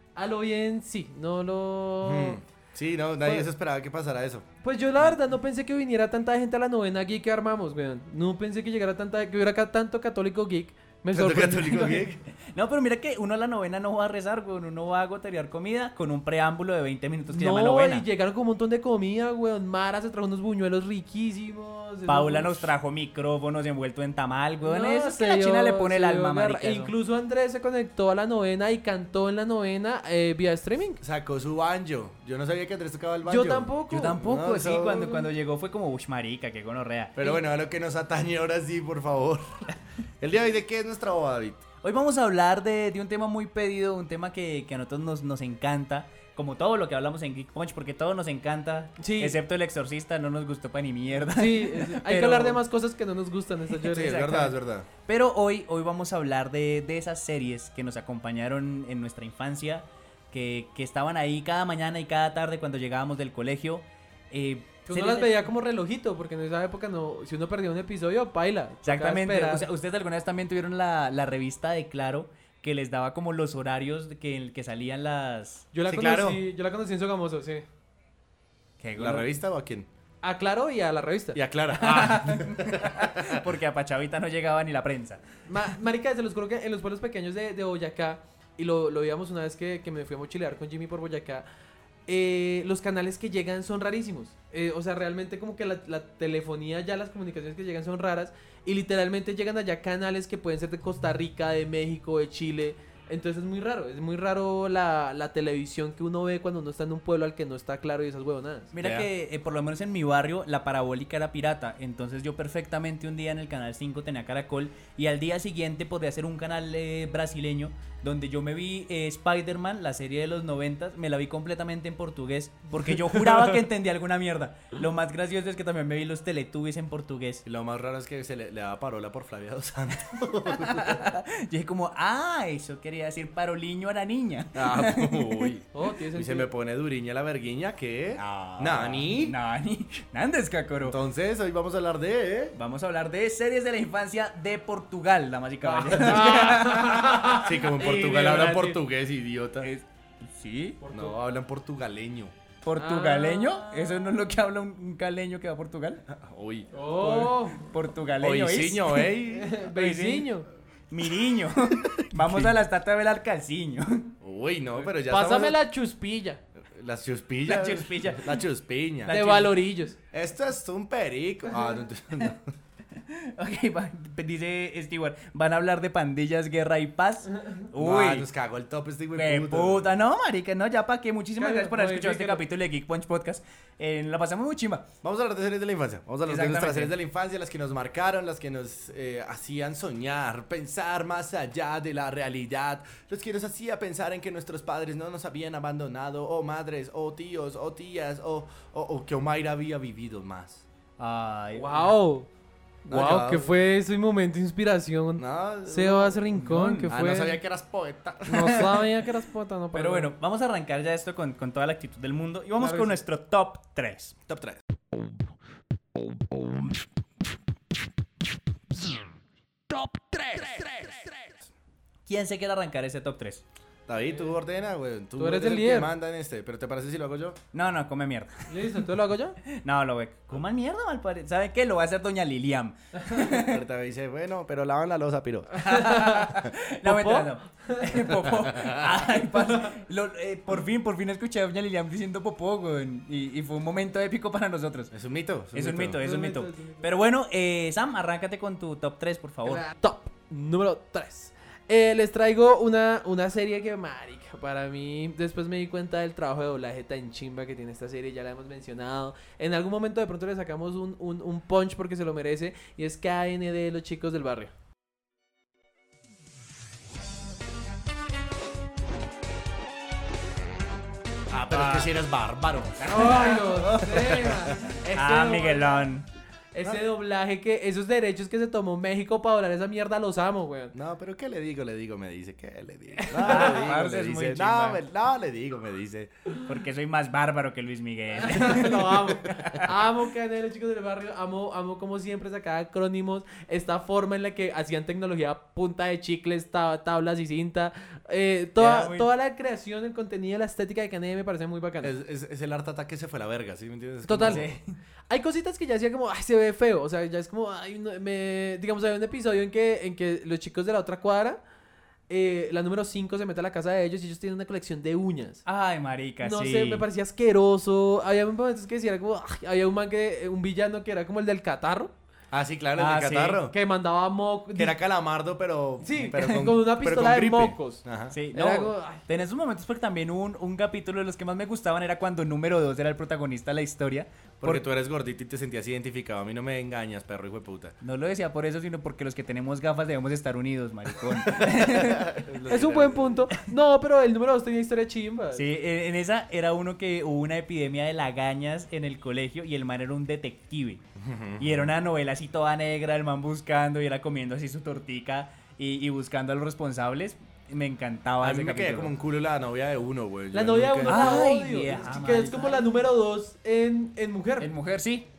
A lo bien, sí, no lo... Mm. Sí, no, nadie Pues- se esperaba que pasara eso. Pues yo la verdad no pensé que viniera tanta gente a la novena geek que armamos, weón. No pensé que llegara tanta, que hubiera acá tanto católico geek. Me Santo sorprendió. Católico Geek. No, pero mira que uno a la novena no va a rezar, weón. Uno va a gotear comida con un preámbulo de 20 minutos Pues que llama No, novena. y llegaron con un montón de comida, weón. Mara se trajo unos buñuelos riquísimos. eso Paula fue- nos trajo micrófonos envuelto en tamal, weón. No, eso es que se la dio- China le pone el se dio alma, garra. marica. eso. Incluso Andrés se conectó a la novena y cantó en la novena eh, vía streaming. Sacó su banjo. Yo no sabía que Andrés tocaba el banjo. Yo tampoco. Yo tampoco, No, sí, eso- cuando, cuando llegó fue como, uff, marica, qué gonorrea. Pero bueno, a lo que nos atañe ahora sí, por favor. El día de hoy, ¿de qué es nuestra boba, David? Hoy vamos a hablar de, de un tema muy pedido, un tema que, que a nosotros nos, nos encanta, como todo lo que hablamos en Geek Punch, porque todo nos encanta, Sí. excepto el exorcista, no nos gustó pa' ni mierda. Sí, es- hay que Pero- hablar de más cosas que no nos gustan esta Sí, Jordi. es verdad, es verdad. Pero hoy, hoy vamos a hablar de, de esas series que nos acompañaron en nuestra infancia, que, que estaban ahí cada mañana y cada tarde cuando llegábamos del colegio. Eh, Que uno series las de- veía como relojito, porque en esa época no, si uno perdía un episodio, paila. tocaba Exactamente. esperar. O sea, ustedes alguna vez también tuvieron la, la revista de Claro que les daba como los horarios de que, en el que salían las... yo, la sí, conocí, claro. yo la conocí en Sogamoso, sí. ¿Qué, ¿La revista o a quién? A Claro y a la revista. Y a Clara. Ah, Porque a Pachavita no llegaba ni la prensa. Ma- marica, se los juro que en los pueblos pequeños de, de Boyacá, y lo, lo veíamos una vez que, que me fui a mochilear con Jimmy por Boyacá, eh, los canales que llegan son rarísimos. Eh, o sea, realmente como que la, la telefonía ya, las comunicaciones que llegan son raras. Y literalmente llegan allá canales que pueden ser de Costa Rica, de México, de Chile. Entonces es muy raro, es muy raro la, la televisión que uno ve cuando uno está en un pueblo al que no está claro y esas huevonadas. Mira Vea. que eh, por lo menos en mi barrio la parabólica era pirata, entonces yo perfectamente un día en el canal 5 tenía Caracol y al día siguiente podría ser un canal eh, brasileño donde yo me vi eh, Spider-Man, la serie de los 90, me la vi completamente en portugués porque yo juraba que entendía alguna mierda. Lo más gracioso es que también me vi los Teletubbies en portugués. y lo más raro es que se le, le daba parola por Flavia Dos Santos. Yo dije como, ah, eso quería decir paroliño a la niña. Ah, uy. Oh, tiene Y se me sentido. pone duriña la verguiña, ¿qué? Ah. Nani. Nani. Nandes, Kakoro. Ah. Entonces, hoy vamos a hablar de... ¿eh? Vamos a hablar de series de la infancia de Portugal, damas y caballeros. Sí, como en de Portugal hablan Brasil. portugués, idiota. Es- ¿Sí? No, hablan portugaleño. ¿Portugaleño? Ah. ¿Eso no es lo que habla un, un caleño que va a Portugal? Hoy. Oh, Portugaleño es. Oiciño, ¿eh? Pues, vecino. Mi niño. Vamos a la estatua del alcalciño. Uy, no, pero ya Pásame estamos- la chuspilla La chuspilla. La chuspilla. La chuspiña. de chus- valorillos. Esto es un perico. Ah, no, no. ok, va- dice Stewart, ¿van a hablar de pandillas, guerra y paz? Uy. Ah, nos cagó el top este Qué güey. puta, no, marica, no, ya pa' que muchísimas Claro, gracias por haber muy escuchado este rico. capítulo de Geek Punch Podcast. Eh, la pasamos muy chimba. Vamos a hablar de series de la infancia. Vamos a hablar de nuestras Exactamente. series de la infancia, las que nos marcaron, las que nos eh, hacían soñar, pensar más allá de la realidad, los que nos hacía pensar en que nuestros padres no nos habían abandonado, o madres, o tíos, o tías, o, o, o que Omaira había vivido más. Ay, Wow. No, wow, yo- que fue ese momento de inspiración. No, Sebas Rincón, que ah, fue. no sabía que eras poeta. No sabía que eras pota, no Pero perdón. bueno, vamos a arrancar ya esto con, con toda la actitud del mundo y vamos Claro que con sí. nuestro top 3. Top 3. ¿Quién se quiere arrancar ese top 3? David, tú ordena, güey. Tú, Tú eres el que líder. manda en este, pero ¿te parece si lo hago yo? No, no, come mierda. Listo, ¿entonces lo hago yo? No, lo ve. Coman mierda, malpare. ¿Sabe qué? Lo va a hacer doña Lilian. Ahorita me dice, bueno, pero lavan la losa, piro. No, mentira, no. popó. Ay, parce. Lo- eh, por fin, por fin escuché a doña Lilian diciendo popó, güey. Y, y fue un momento épico para nosotros. Es un mito. Es un mito, es un mito. es un mito. Pero bueno, eh, Sam, arráncate con tu top 3, por favor. Top número 3. les traigo una, una serie que, marica, para mí, después me di cuenta del trabajo de doblaje tan chimba que tiene esta serie, ya la hemos mencionado. En algún momento de pronto le sacamos un, un, un punch porque se lo merece, y es KND, los chicos del barrio. Ah, pero es que si eres bárbaro. este, Ay, Este no sé, man. Ese Ah, do- Miguelón. Ese doblaje que, esos derechos que se tomó México para doblar esa mierda, los amo, weón. No, pero ¿qué le digo? Le digo, me dice. ¿Qué le digo? Ah, No, le digo, parce, le es muy dice. chimba. No, me- no, le digo, me dice. Porque soy más bárbaro que Luis Miguel. Lo amo. Amo Canelo, chicos del barrio. Amo, amo como siempre sacaba acrónimos. Esta forma en la que hacían tecnología a punta de chicles, ta- tablas y cinta. Eh, toda, Ya, muy- toda la creación, el contenido, la estética de Canelo me parece muy bacana. Es, es- es el art attack que se fue a la verga, ¿sí me entiendes? Total. Como- Hay cositas que ya hacía como, ay, se ve feo. O sea, ya es como, ay, no, me... digamos, había un episodio en que, en que los chicos de la otra cuadra, eh, la número 5 se mete a la casa de ellos y ellos tienen una colección de uñas. Ay, marica, No sí. sé, me parecía asqueroso. Había momentos que decía como, ay, había un man que, eh, un villano que era como el del catarro, Ah, sí, claro, el Ah, de sí. catarro. que mandaba moco. Que era calamardo, pero. Sí, pero con una pero pistola de gripe. mocos. Ajá. Sí, no. Era como, ay. En esos momentos, porque también hubo un, un capítulo de los que más me gustaban era cuando número 2 era el protagonista de la historia. Porque Por- tú eres gordito y te sentías identificado. A mí no me engañas, perro hijo de puta. No lo decía por eso, sino porque los que tenemos gafas debemos estar unidos, maricón. Es un buen punto. No, pero el número 2 tenía historia chimba. Sí, en en esa era uno que hubo una epidemia de lagañas en el colegio y el man era un detective. Y era una novela así toda negra, el man buscando y era comiendo así su tortica y, y buscando a los responsables. Me encantaba A ese mí me quedé capítulo. como un culo la novia de uno, güey. La Yo novia de uno nunca- la Ay, odio. vieja Es que es como la número 2 en, en mujer. En mujer, sí.